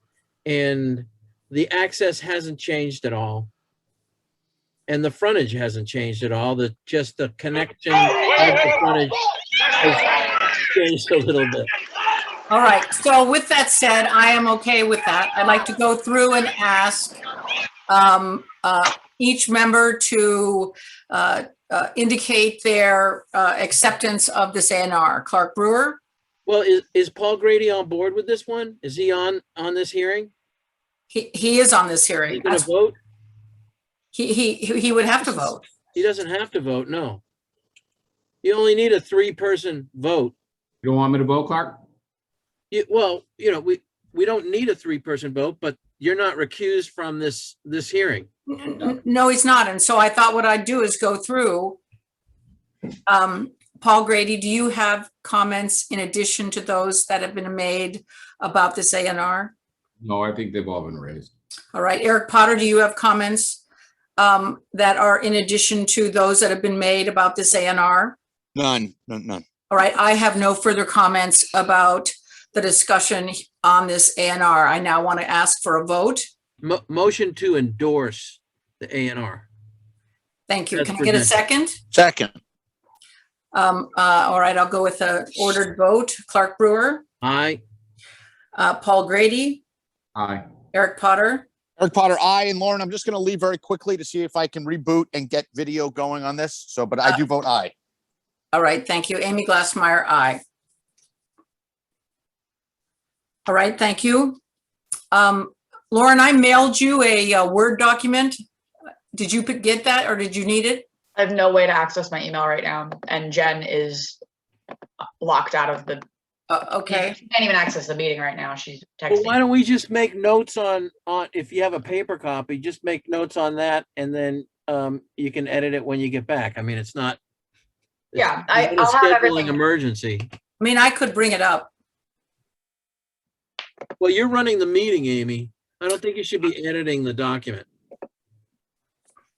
And the access hasn't changed at all. And the frontage hasn't changed at all, the, just the connection of the frontage has changed a little bit. All right, so with that said, I am okay with that. I'd like to go through and ask um, uh, each member to uh, uh, indicate their uh, acceptance of this ANR. Clark Brewer? Well, is, is Paul Grady on board with this one? Is he on, on this hearing? He, he is on this Is he hearing. gonna vote? He, he, he would have to vote. He doesn't have to vote, no. You only need a three-person vote. You don't want me to vote, Clark? You, well, you know, we, we don't need a three-person vote, but you're not recused from this, this hearing. N- n- No, he's not. And so I thought what I'd do is go through. Um, Paul Grady, do you have comments in addition to those that have been made about this ANR? No, I think they've all been raised. All right, Eric Potter, do you have comments um, that are in addition to those that have been made about this ANR? None, none, none. All right, I have no further comments about the discussion on this ANR. I now want to ask for a vote. Mo- motion to endorse the A and R. Thank you. That's Can I get a presented. second? Second, Um, uh, All right, I'll go with a ordered vote. Clark Brewer, Aye. uh, Paul Grady, Aye. Eric Potter. Eric Potter, I and Lauren, I'm just gonna leave very quickly to see if I can reboot and get video going on this. So, but I do vote aye. All right, thank you. Amy Glassmeyer, aye. All right, thank you. Um, Lauren, I mailed you a uh, Word document. Did you p- get that or did you need it? I have no way to access my email right now, and Jen is locked out of the. Uh, Okay, She Can't even access the meeting right now. She's Well, why texting. don't we just make notes on, on, if you have a paper copy, just make notes on that and then, um, you can edit it when you get back. I mean, it's not. it's Yeah, I- not a I'll have scheduling everything. Emergency. I mean, I could bring it up. Well, you're running the meeting, Amy. I don't think you should be Uh-huh. editing the document.